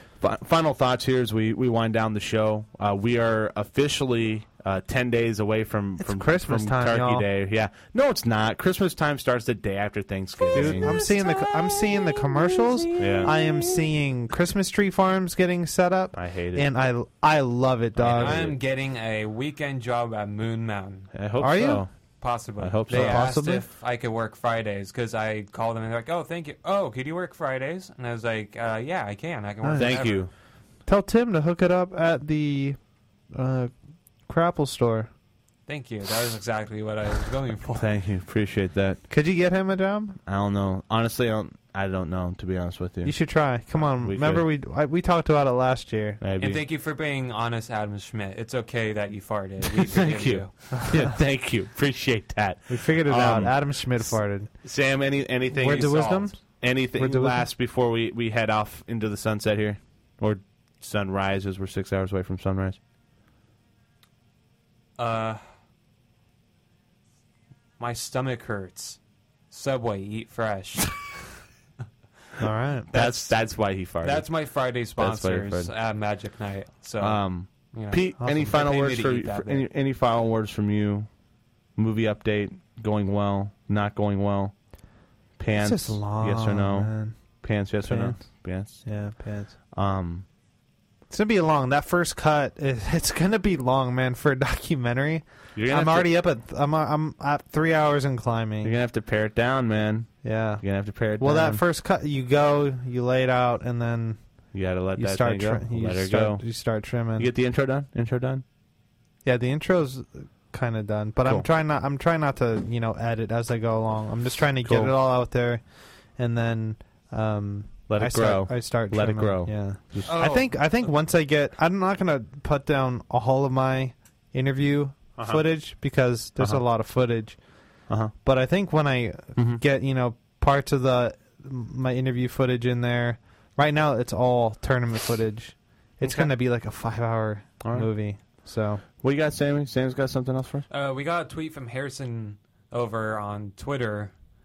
Fi- Final thoughts here as we, we wind down the show. Uh, we are officially uh, ten days away from from Christmas from time, Turkey y'all. Day. Yeah, no, it's not. Christmas time starts the day after Thanksgiving. Dude, I'm seeing the I'm seeing the commercials. yeah, I am seeing Christmas tree farms getting set up, I hate it. and I I love it, dog. I am getting a weekend job at Moon Mountain, I hope Are you? so. possibly. I hope so. They asked Possibly? if I could work Fridays because I called them and they're like, "Oh, thank you. Oh, could you work Fridays?" And I was like, uh, "Yeah, I can. I can work." Thank whenever." you. Tell Tim to hook it up at the uh, Crapple store. Thank you. That was exactly what I was going for. Thank you. Appreciate that. Could you get him a job? I don't know. Honestly, I don't, I don't know. To be honest with you, You should try. Come on, We remember we I, we talked about it last year. Maybe. And thank you for being honest, Adam Schmidt. It's okay that you farted. We forgive you. yeah, thank you. Appreciate that. We figured it Um, out. Adam Schmidt farted. Sam, any anything? Words of you- wisdom. Anything Words of wisdom? last before we we head off into the sunset here, or sunrise as we're six hours away from sunrise. Uh, my stomach hurts. Subway, eat fresh. All right. That's that's why he farted. That's my Friday funny, sponsors Fred. at Magic Night. So, um, you know, Pete. Any Awesome. final They paid me words to for, eat that for bit. any any final words from you? Movie update going well, not going well. Pants, It's just long. yes or no? man. Pants, yes Pants. or no? Yes. Yeah, pants. Um, It's gonna be long. That first cut, it, it's gonna be long, man, for a documentary. you're gonna have I'm to- already up at I'm I'm at three hours and You're climbing. gonna have to pare it down, man. Yeah. You're gonna have to pare it Well, down. that first cut, you go, you lay it out, and then you gotta let you that start thing go. tri- you let her start go. you start trimming. You get the intro done. Intro done. yeah, the intro's kind of done, but Cool. I'm trying not I'm trying not to you know edit as I go along. I'm just trying to Cool. get it all out there, and then um, Let it I start- grow. I start Let it trimming. grow. Yeah. Just- I Oh. think I think once I get, I'm not gonna put down all of my interview Uh-huh. footage because there's Uh-huh. a lot of footage. Uh huh. But I think when I Mhm. get you know parts of the my interview footage in there, right now it's all tournament footage. It's Okay. gonna be like a five hour All right. movie. So What you got, Sammy? Sam's got something else for us. Uh, we got a tweet from Harrison over on Twitter,